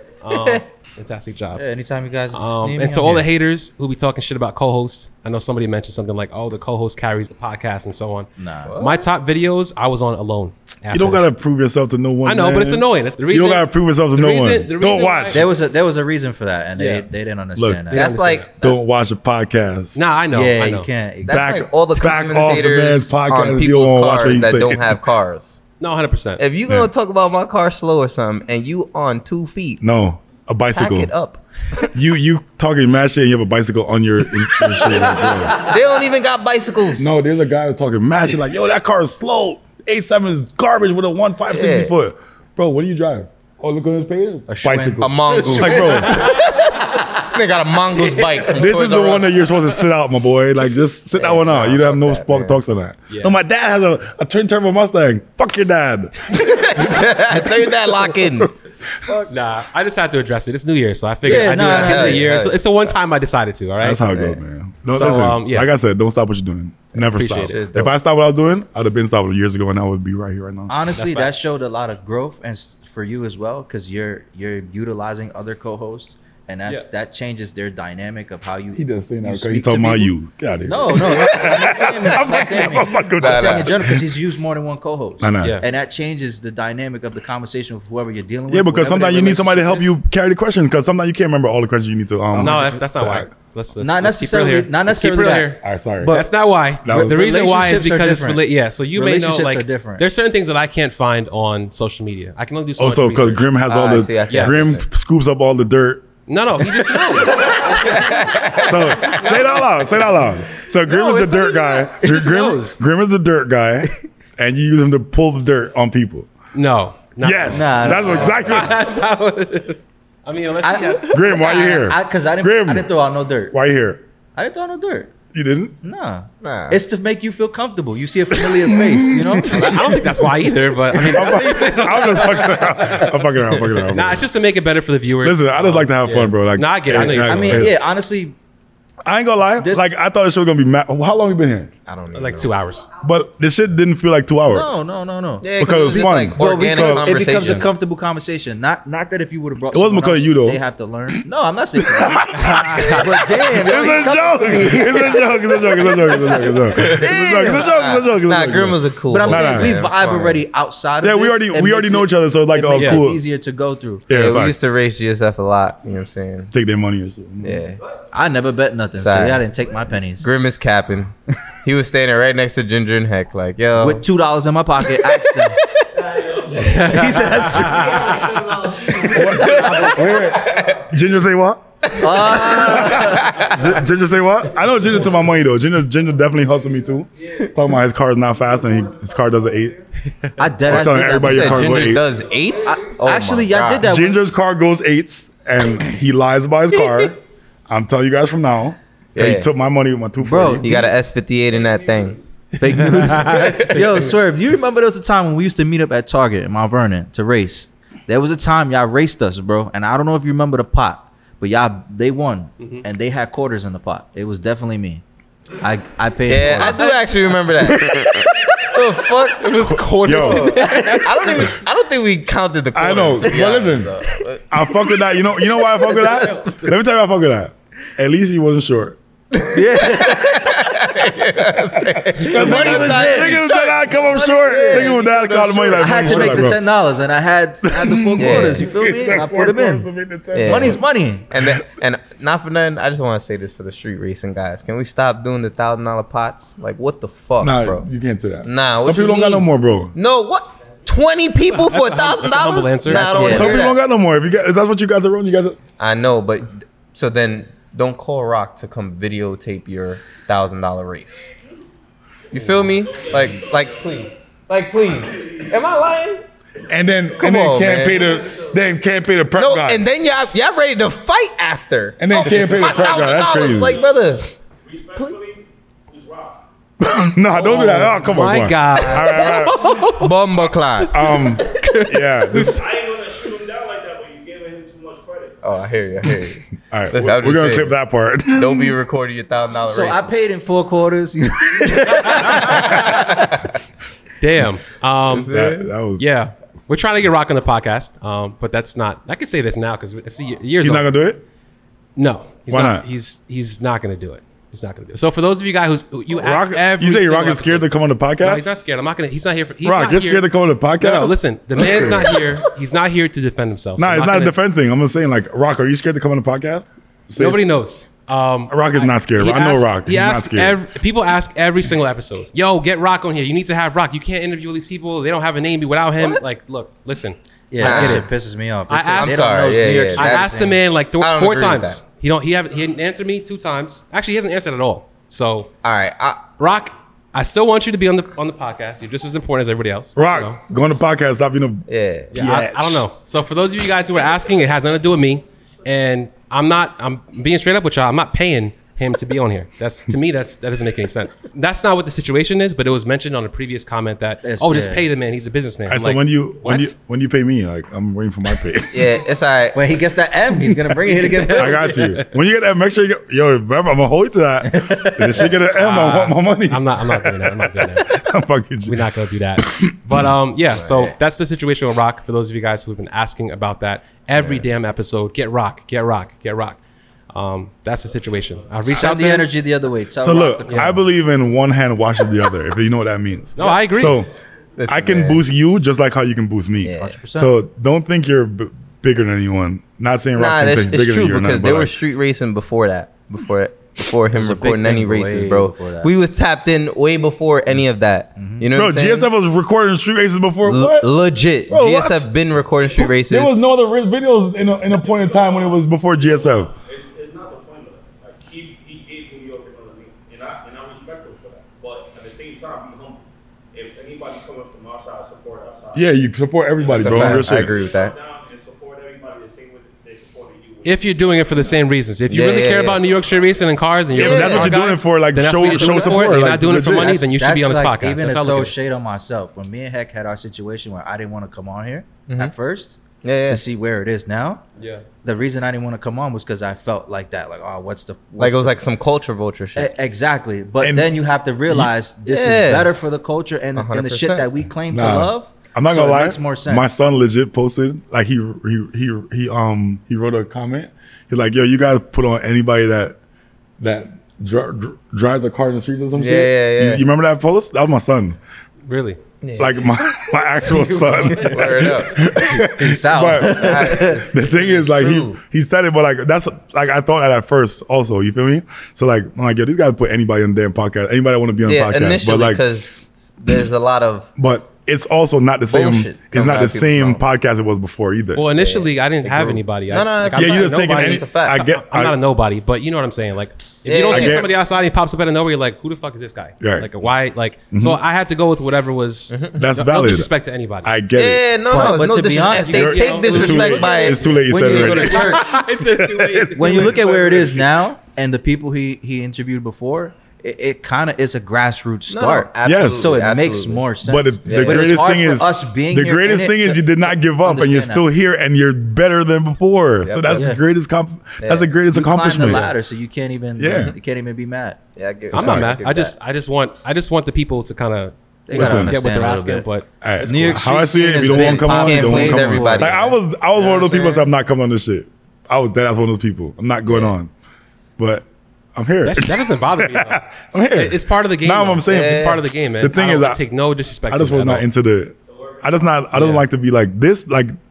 Um, fantastic job. Yeah, anytime you guys. Um, need me, and to I'm all here. the haters who be talking shit about co-host, I know somebody mentioned something like, "Oh, the co-host carries the podcast" and so on. Nah. my top videos, I was on alone. You don't gotta prove yourself to no one. I know, but it's man. annoying. That's the You reason- don't gotta prove yourself to the no reason- one. the reason Don't why- watch. There was a there was a reason for that, and Yeah. they they didn't understand Look, that. That's like Don't watch a podcast. Nah, I know. yeah, I know. you can't. you that's Back- like all the back off the man's commentators podcast if on you people's don't watch what cars he's that saying. don't have cars. No, hundred percent. If you Yeah. gonna talk about my car slow or something, and you on two feet, No, a pack bicycle. it up. You you talking mad shit and you have a bicycle on your. in- in shit, like, They don't even got bicycles. yo. no, there's a guy that's talking mad shit like, yo, that car is slow. Eight seven is garbage with a one five sixty Yeah. foot. Bro, what do you drive? Oh, look on this page. A Schwinn. A mongoose. Like, bro, They got a mongoose bike. from this Toys is the R one Us. that you're supposed to sit out, my boy. Like, just sit that one out. You don't have no spark talks on that. Yeah. No, my dad has a, a twin turbo Mustang. Fuck your dad. Tell your dad lock in. Nah, I just had to address it. It's New Year, so I figured Yeah, I knew no, at the end of no, the year. no. So it's the one time I decided to. All right. That's how it goes, man. No, So, listen, um, yeah. Like I said, don't stop what you're doing. Never Appreciate stop. it. It's dope. If I stopped what I was doing, I'd have been stopped years ago, and I would be right here right now. Honestly, That's that fact. showed a lot of growth, and s- for you as well, because you're you're utilizing other co-hosts, and that's Yeah. that changes their dynamic of how you. He doesn't say that you because speak he to talking about people. you. Get out of here. No, no, I'm not saying that. I'm not saying me. I'm oh not gonna I'm do saying that. in general because he's used more than one co-host, Nah, nah. Yeah. and that changes the dynamic of the conversation with whoever you're dealing with. Yeah, because whatever sometimes their you need somebody to help relationship you carry the question because sometimes you can't remember all the questions you need to. Um, No, that's, that's not to- why. Let's, let's, Not let's keep it necessarily- real here. not Let's keep it necessarily real that. All right, sorry. But that's not why. That was- the reason why is Relationships are because it's different. rela- yeah. So you may know Relationships like are different. there's certain things that I can't find on social media. I can only do so also much because research. Grim has all Ah, I the see, I see, I see. Grim scoops up all the dirt. No, no, he just knows. So say it out loud. Say it out loud. So Grim No, is it's the not dirt even guy. that. He just Grim, knows. Grim is the dirt guy, and you use him to pull the dirt on people. no, not- Yes, Nah, that's nah, exactly. that's how it is. I mean, unless he I- has, Grim, why you here? Because I, didn't, Grim, I didn't throw out no dirt. why you here? I didn't throw out no dirt. You didn't. Nah. Nah. It's to make you feel comfortable. You see a familiar face, you know? I don't think that's why either. But I mean, I'm, I'm just fucking around. I'm fucking around. I'm fucking around. nah, it's just to make it better for the viewers. Listen, I just like to have Yeah. fun, bro. Like, Nah, I get it. I know you- I mean, yeah, honestly, I ain't gonna lie. This- like, I thought the show was gonna be. Ma- How long you been here? I don't know. like two hours. But this shit didn't feel like two hours. no, no, no, no. Yeah, Because it's just fun. Like Well, organic because it becomes a conversation. comfortable conversation. Not not that if you would have brought It wasn't because someone else, you, though. They have to learn. No, I'm not saying that. but damn, yo, he It's a come- joke. It's a joke. It's a joke. It's a joke. It's a joke. It's a joke. It's a joke. It's a joke. It's a joke. It's a Nah, joke. Grim was a cool. But I'm dude, saying nah. we man. vibe Fine. already outside of Yeah, we this. already- It we makes already it- know each other, so it's like, it oh, makes it cool. easier to go through. Yeah, Yeah, we facts. used to race GSF a lot. You know what I'm saying? take their money and shit. Yeah. I never bet nothing, so Sorry. yeah, I didn't take my pennies. Grim is capping. he was standing right next to Ginger and Heck, like, yo. With two dollars in my pocket, I asked him. he said, "That's true." Wait, wait. Uh. Ginger say what? Gi- Ginger say what? I know Ginger took my money though. Ginger, Ginger definitely hustled me too. Talking about his car's not fast and he, his car does an eight. I dead I'm telling ass did that everybody Said before. car Ginger went eight. does eights. Oh my actually, y'all did God. that. Ginger's car goes eights, and he lies about his car. I'm telling you guys from now. 'cause Yeah. He took my money with my two forty. You got an S58 in that thing. Fake news. Yo, Swerve, do you remember there was a time when we used to meet up at Target in Mount Vernon to race? There was a time y'all raced us, bro. And I don't know if you remember the pot, but y'all they won and they had quarters in the pot. It was definitely me. I I paid. Yeah, I quarters. do actually remember that. the fuck? It was quarters. Yo. in there. I don't even. I don't think we counted the. I know, Quarters, to be but honest, listen. though. I fuck with that. You know, you know why I fuck with that? Let me tell you why I fuck with that. At least he wasn't short. The money was it. Nigga was that I come up short. Nigga was that I call the money like I had come to up make short, the like, ten dollars, and I had I had the four Yeah. quarters. You feel bro. me? It's And I like put them four quarters to in. make the ten Yeah. dollars. Money's money. And the, and not for nothing, I just want to say this for the street racing guys. Can we stop doing the thousand dollar pots? Like what the fuck, Nah, bro? you can't say that. Nah, some what people you don't got no mean? more, bro. No, what? Twenty people for a thousand that's a humble dollars? answer. Nah, I That's- don't yeah. wanna Some hear people that. don't got no more. If you got, if that's what you guys are running, you guys. Are, I know, but so then don't call Rock to come videotape your thousand dollar race. You feel me? Like, like, please, like, please. Am I lying? and then Come and then on, can't man. pay the then can't pay the prep No, guy. and then y'all y'all ready to fight after. And then can't pay the my prep guy. That's $1,000, crazy. Like, brother, Respectfully, it's Rock. nah, don't do that. Oh, come on, my come on. God. All right, all Bumba Clyde. right. Um, yeah. This, all I ain't gonna shoot him down like that, but you're giving him too much credit. Oh, I hear you. I hear you. right. Listen, we're I'm just we're gonna saying. clip that part. Don't be recording your thousand dollar So race. I paid in four quarters. Damn. Um, that, that was. yeah. We're trying to get Rock on the podcast, um, but that's not. I can say this now because it's a y- years. He's not old. gonna do it. No, he's Why not, not? He's he's not going to do it. He's not going to do it. So for those of you guys who's who- you ask Rock, every you say single Rock is scared episode- to come on the No, podcast. he's not scared. I'm not going to. He's not here for. He's Rock, not you're here- scared to come on the No, podcast. no, listen. The man's not here. He's not here to defend himself. Nah, I'm it's not gonna- a defend thing. I'm just saying, like, Rock, are you scared to come on the podcast? Say- Nobody knows. Um, Rock is not scared. He I know asked- Rock. He He's not asked scared. every- people ask every single episode. Yo, get Rock on here. You need to have Rock. You can't interview all these people. They don't have a name without him. Like, look, listen. yeah, I that get shit pisses me off. I They say- asked- they I'm don't sorry. know it's Yeah, New York yeah, City. I That's asked the man like th- I don't four agree with times. that. He don't. He haven't. He hadn't answered me two times. Actually, he hasn't answered at all. So, All right. I, Rock, I still want you to be on the on the podcast. You're just as important as everybody else. you know? Rock, go on the podcast. Stop being a. yeah. Yeah, I, I don't know. So for those of you guys who are asking, it has nothing to do with me, and I'm not. I'm being straight up with y'all. I'm not paying him to be on here. That's to me. That's that doesn't make any sense. That's not what the situation is. But it was mentioned on a previous comment that That's- oh, just yeah. pay the man. He's a businessman. All right, I'm so like, when do you when what? do you when do you pay me? Like, I'm waiting for my pay. Yeah, it's all right. When he gets that M, he's gonna bring it here to get I paid. got you. When you get that, make sure you get. Yo, remember, I'm gonna hold you to that. If this shit get an M, I want my money. I'm not. I'm not doing that. I'm not doing that. I'm fucking you. We're not gonna do that. But um, yeah. So that's the situation with Rock. For those of you guys who've been asking about that every damn episode, get Rock, get Rock, get Rock. Um, that's the situation. I reached out Send to the him. energy the other way. Tell So Rock look, to come. I believe in one hand washes the other, if you know what that means. No, I agree. So Listen, I can man. boost you just like how you can boost me. Yeah. 100%. So don't think you're b- bigger than anyone. Not saying Rock Nah, can that's think bigger it's true than you or because nothing. they but were like, street racing before that. Before before him was a big recording any thing races, way bro. before that. Mm-hmm. We was tapped in way before any of that. You know, bro, what I'm saying? GSF was recording street races before. L- what? legit. Bro, what? GSF been recording street races. There was no other ri- videos in a, in a point in time when it was before GSF. It's, it's not the point of that. Like, he, he gave New York another name, and I and I respect him for that. But at the same time, be humble. If anybody's coming from outside, support outside. Yeah, you support everybody, That's a bro. fact. Real shit. I agree with that. Down and support everybody the same way that they supported you. if you're doing it for the same reasons. If you Yeah, really yeah, care yeah. about New York Street racing and cars, and you're Yeah, really but that's a what car you're doing it for, like, then that's show- what you're show doing it for. support, You're like, not doing it for legit. money, then you should be That's on this like podcast. Even That's to how I throw look at it. shade on myself, when me and Heck had our situation where I didn't want to come on here at first Yeah, yeah. to see where it is now. Yeah. The reason I didn't want to come on was because I felt like that, like oh, what's the what's like it was the- like some culture vulture shit. E- exactly. But And- then you have to realize this Yeah. is better for the culture and, and the shit 100%. that we claim to Nah. love. I'm not So gonna it lie. Makes more sense. My son legit posted like he he he he um he wrote a comment. He's like, "Yo, you guys put on anybody that that dri- dri- drives a car in the streets or some Yeah, shit." yeah, You- yeah. You, remember that post? That was my son, Really? like my my actual Eh, son. Word up. Peace out. but That's- the thing is, like he True. he said it, but like that's like I thought that at first. Also, you feel me? So like I'm like, yo, these guys put anybody on the damn podcast. Anybody want to be on yeah, the podcast? But initially like, because there's a lot of but it's also not the same. Bullshit It's comes not out the of people's same mouth. podcast it was before either. Well, initially, I didn't have grew. anybody. No, I, no, like, it's I'm a yeah, not you a just thinking. nobody. Any, It's a fact. I get. I'm I- not a nobody, but you know what I'm saying. Like, if you don't Yeah. see I get- somebody outside and he pops up out of nowhere, you're like, who the fuck is this guy? Right. Like, why? Like, so I had to go with whatever was. That's no, valid. No disrespect to anybody. I get yeah, it. no, But- no, it's but no to be disrespect. honest, They You're- take it's too disrespect late. by It's too late. You when said you it go to already. church. it's just too late. It's when too you late. look at where it is now and the people he he interviewed before, it, it kind of is a grassroots No, start. absolutely, so it makes absolutely. more sense. But the, the But it's greatest hard thing for is us being the here in greatest it thing is to- you did not give up and you're understand that. still here and you're better than before. Yeah, so that's but- the greatest comp- that's the greatest you climb the accomplishment. ladder, so you can't even Yeah. you can't even be mad. Yeah, I get, I'm not I mad. get I just, that. I just want, I just want the people to kind of They gotta Listen. get what they're understand a little asking. bit. But All right. New York how I street see it, scene if you don't has been want to come on, you popping don't want plays to come on. everybody. Like I was, I was You know one of what those people I'm that said, I'm not coming on this shit. I was dead. I was one of those people. I'm not going on. But I'm here. That, sh- that doesn't bother me. though. I'm here. It- It's part of the game. Now what though. I'm saying. It's part of the game, man. The thing I don't is, I- take no disrespect. I just to was that at not all. into the. I just not. I don't like to be like this. Like